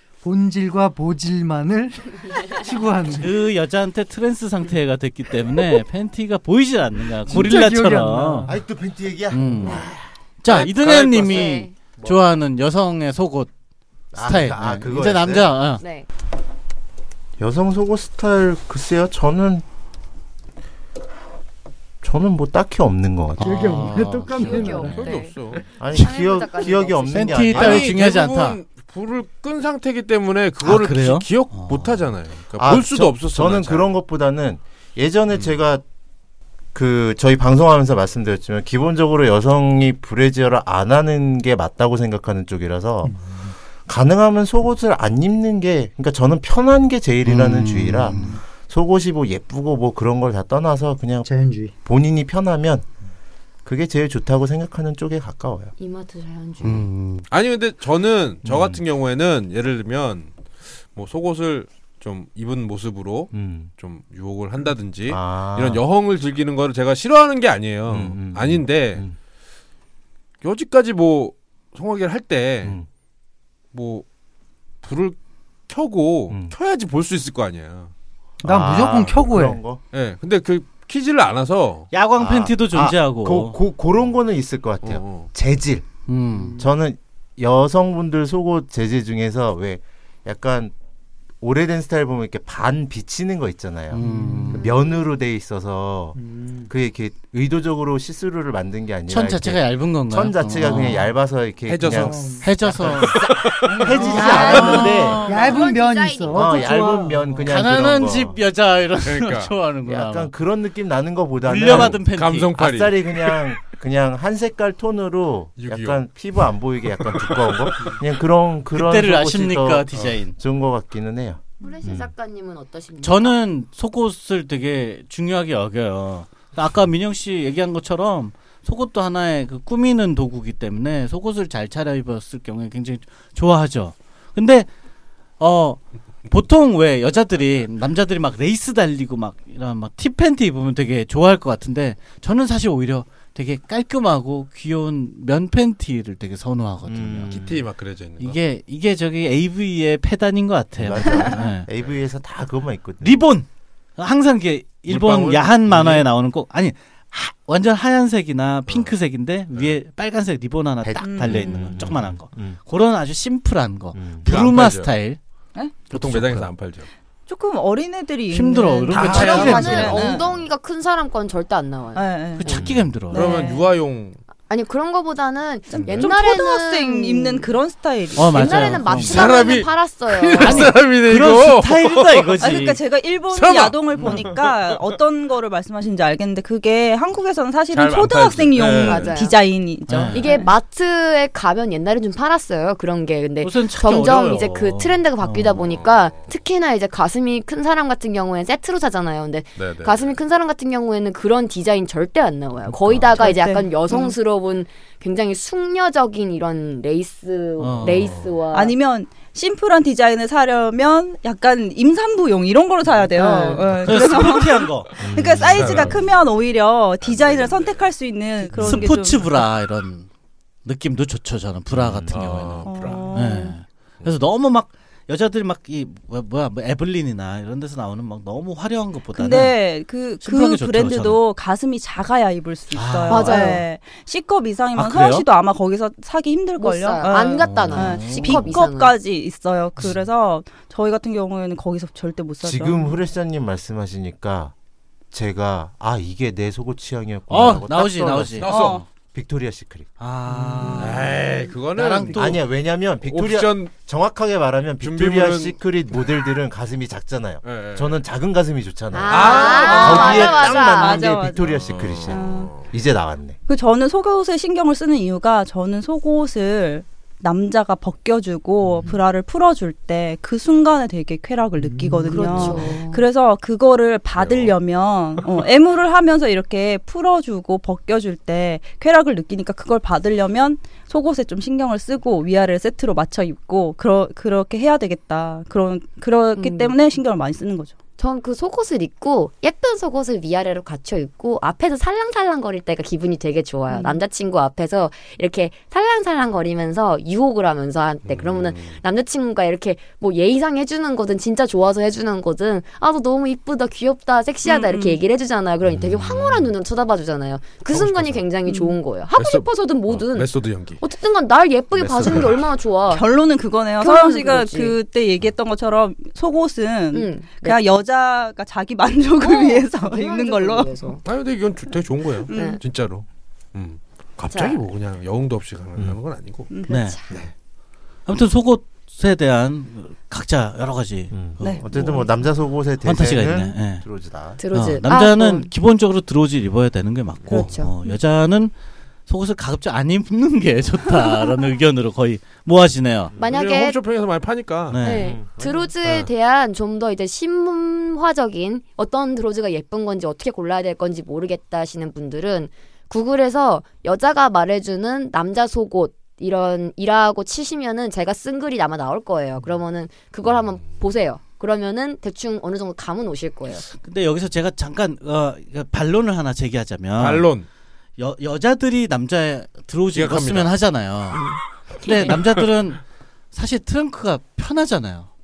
본질과 보질만을 추구하는 그 여자한테 트랜스 상태가 됐기 때문에 팬티가 보이질 않는 거야. 진짜 기억이 안 고릴라처럼. 나. 아직도 팬티 얘기야? 음. 자 네. 이든혜님이 좋아하는 여성의 속옷 네. 아, 스타일. 아, 네. 그거였어요? 이제 남자 어. 네. 여성 속옷 스타일 글쎄요. 저는 저는 뭐 딱히 없는 것 같아요. 기억이 아, 없네 똑같네 기억이 나랑. 없네. 별게 없어. 아니 샤넬 기억 작가님 기억이 없으시죠? 없는 게 팬티 아니라 따위 중요하지 대부분 않다. 불을 끈 상태이기 때문에 그거를 아, 그래요? 기, 억 어. 못 하잖아요. 그러니까 아, 볼 수도 저- 없었어. 음. 저는 난 잘. 그런 것보다는 예전에 제가 그 저희 방송하면서 말씀드렸지만 기본적으로 여성이 브래지어를 안 하는 게 맞다고 생각하는 쪽이라서 음. 가능하면 속옷을 안 입는 게 그러니까 저는 편한 게 제일이라는 음. 주의라 속옷이 뭐 예쁘고 뭐 그런 걸 다 떠나서 그냥 자연주의 본인이 편하면 그게 제일 좋다고 생각하는 쪽에 가까워요. 이마트 자연주의. 음. 아니 근데 저는 저 같은 경우에는 예를 들면 뭐 속옷을 좀 입은 모습으로 좀 유혹을 한다든지 음. 아. 음. 이런 여흥을 즐기는 거를 제가 싫어하는 게 아니에요. 음, 음, 아닌데 음. 여지까지 뭐 성화계를 할 때 뭐 음. 불을 켜고 음. 켜야지 볼 수 있을 거 아니야. 난 아, 무조건 켜고 해 그런 거? 예. 근데 그 키지를 않아서 야광 아, 팬티도 존재하고. 고, 고, 그런 거는 있을 것 같아요. 어, 재질. 음. 저는 여성분들 속옷 재질 중에서 왜 약간 오래된 스타일 보면 이렇게 반 비치는 거 있잖아요. 그 음. 면으로 돼 있어서 음. 그게 이렇게 의도적으로 시스루를 만든 게 아니라 천 자체가 얇은 건가요? 천 자체가 어. 그냥 얇아서 이렇게 해져서. 그냥 해져서 해지지 아. 않았는데 얇은 면이 디자인이. 있어 어, 그거 좋아. 얇은 면 그냥 그런 가난한 거. 집 여자 이런 그러니까. 거 좋아하는구나. 약간 그런 느낌 나는 거보다는 음. 물려받은 팬티. 감성팔이. 아싸리 그냥 그냥 한 색깔 톤으로 6.25. 약간 피부 안 보이게 약간 두꺼운 거 그냥 그런 그런 그때를 속옷이 아십니까 더 디자인. 좋은 것 같기는 해요. 플래시 음. 작가님은 어떠십니까? 저는 속옷을 되게 중요하게 여겨요. 그러니까 아까 민영 씨 얘기한 것처럼 속옷도 하나의 그 꾸미는 도구기 때문에 속옷을 잘 차려입었을 경우에 굉장히 좋아하죠. 근데 어 보통 왜 여자들이 남자들이 막 레이스 달리고 막 이런 막 티팬티 입으면 되게 좋아할 것 같은데 저는 사실 오히려 되게 깔끔하고 귀여운 면 팬티를 되게 선호하거든요. 음. 키티 막 그려져 있는 거. 이게 이게 저기 AV의 패단인 것 같아요. 맞아. 네. AV에서 다 그것만 있거든. 리본 항상 이게 일본 물방울? 예. 야한 만화에 나오는 꼭 아니 하- 완전 하얀색이나 핑크색인데 어. 위에 네. 빨간색 리본 하나 배- 딱 음. 달려 있는 음. 거 조그만한 거 음. 그런 아주 심플한 거 음. 부르마 안 팔죠. 스타일 보통 매장에서 안 팔죠. 네. 조금 어린애들이 힘들어. 입는 이런 거 네. 음. 다 찾아야 그런 되는 저는 거잖아요. 거는 아. 엉덩이가 큰 사람 건 절대 안 나와요. 네, 네. 그 찾기가 어, 힘들어 네. 그러면 유아용 아니 그런 거보다는 좀, 좀 옛날에는- 초등학생 입는 그런 스타일이. 어 맞아요. 옛날에는 그럼. 맙수다방에 사람이- 팔았어요. 그 사람이네 그런 이거. 스타일이다 이거지. 아, 그러니까 제가 일본 설마. 야동을 보니까 어떤 거를 말씀하시는지 알겠는데 그게 한국에서는 사실은 잘안 초등학생용 팔지. 네. 맞아요. 디자인이죠. 네. 이게 마트에 가면 옛날에 좀 팔았어요 그런 게 근데 요새는 찾기 점점 어려워요. 이제 그 트렌드가 바뀌다 어. 보니까 특히나 이제 가슴이 큰 사람 같은 경우에는 세트로 사잖아요. 근데 네, 네. 가슴이 큰 사람 같은 경우에는 그런 디자인 절대 안 나와요. 거의 다가 이제 절대. 음. 약간 여성스러운 굉장히 숙녀적인 이런 레이스 어. 레이스와 아니면 심플한 디자인을 사려면 약간 임산부용 이런 걸로 사야 네. 돼요. 예, 그냥 그래서 스포티한 거. 음, 그러니까 사이즈가 크면 오히려 디자인을 선택할 수 있는 그런 스포츠 게 좀, 브라 이런 느낌도 좋죠 저는 브라 같은 아, 경우에는. 어, 예. 그래서 너무 막 여자들이 막 이 뭐야 뭐 에블린이나 이런 데서 나오는 막 너무 화려한 것보다는 근데 그, 심플한 그 게 좋죠, 브랜드도 가슴이 작아야 입을 수 있어요. 아, 맞아요. 예. C컵 이상이면 아, 그래요? 서영 씨도 아마 거기서 사기 못 힘들걸요. 어. 음. 사요. 안 갖다 놔요. 네. C컵 이상은. 아, B컵까지 있어요. 그래서 저희 같은 경우에는 거기서 절대 못 사죠. 아. 지금 후레사님 말씀하시니까 제가 아 이게 내 속옷 취향이었구나 어 하고 아, 딱 나오지 떠올랐어요. 나오지. 어. 빅토리아 시크릿 아 에이 그거는 나랑 또 아니야 왜냐면 빅토리아 옵션. 정확하게 말하면 빅토리아 준비물은- 시크릿 모델들은 가슴이 작잖아요 예, 네. 예. 저는 작은 가슴이 좋잖아요 아, 거기에 맞아, 맞아. 딱 맞는 게 맞아, 맞아. 빅토리아 시크릿이야 어. 이제 나왔네 그 저는 속옷에 신경을 쓰는 이유가 저는 속옷을 남자가 벗겨주고 음. 브라를 풀어줄 때 그 순간에 되게 쾌락을 느끼거든요. 그렇죠. 래서 그거를 받으려면 어, 애무를 하면서 이렇게 풀어주고 벗겨줄 때 쾌락을 느끼니까 그걸 받으려면 속옷에 좀 신경을 쓰고 위아래를 세트로 맞춰 입고 그러, 그렇게 해야 되겠다. 그런 그렇기 음. 때문에 신경을 많이 쓰는 거죠. 전 그 속옷을 입고 예쁜 속옷을 위아래로 갖춰 입고 앞에서 살랑살랑 거릴 때가 기분이 되게 좋아요. 음. 남자친구 앞에서 이렇게 살랑살랑 거리면서 유혹을 하면서 할 때 그러면은 음. 남자친구가 이렇게 뭐 예의상 해주는 거든 진짜 좋아서 해주는 거든 아 너 너무 이쁘다 귀엽다 섹시하다 음, 이렇게 음. 얘기를 해주잖아요. 그러니 되게 황홀한 눈으로 쳐다봐 주잖아요. 그 음. 하고 순간이 싶어서. 굉장히 음. 좋은 거예요. 하고 메소- 싶어서든 어, 뭐든 메소드 연기. 어쨌든간 날 예쁘게 봐주는 게 얼마나 좋아. 결론은 어. 그거네요. 결론은 서영 씨가 그거지. 그때 얘기했던 것처럼 속옷은 응. 그냥 여자가 자기 만족을 어, 위해서 음. 네. 입는 걸로. 위해서. 아 근데 이건 주- 되게 좋은 거예요. 네. 진짜로. 음. 갑자기 자. 뭐 그냥 여흥도 없이 가는 음. 건 아니고. 음. 네. 아무튼 속옷에 대한 각자 여러 가지 음. 어, 네. 어쨌든 뭐 남자 속옷의 판타지가 대세는 있네. 예. 들어오지다 드로즈. 어, 남자는 아, 어. 기본적으로 드로즈 입어야 되는 게 맞고 그렇죠. 어, 여자는 속옷을 가급적 안 입는 게 좋다라는 의견으로 거의 모아지네요. 우리는 만약에 홈쇼핑에서 많이 파니까. 네. 음. 네. 드로즈에 네. 대한 좀 더 이제 신화적인 어떤 드로즈가 예쁜 건지 어떻게 골라야 될 건지 모르겠다 하시는 분들은 구글에서 여자가 말해주는 남자 속옷 이런 이라고 치시면은 제가 쓴 글이 아마 나올 거예요. 그러면은 그걸 한번 보세요. 그러면은 대충 어느 정도 감은 오실 거예요. 근데 여기서 제가 잠깐 어, 반론을 하나 아. 제기하자면 반론. 여, 여자들이 남자의 드로즈 기각합니다. 입었으면 하잖아요. 네. 근데 남자들은 사실 트렁크가 편하잖아요.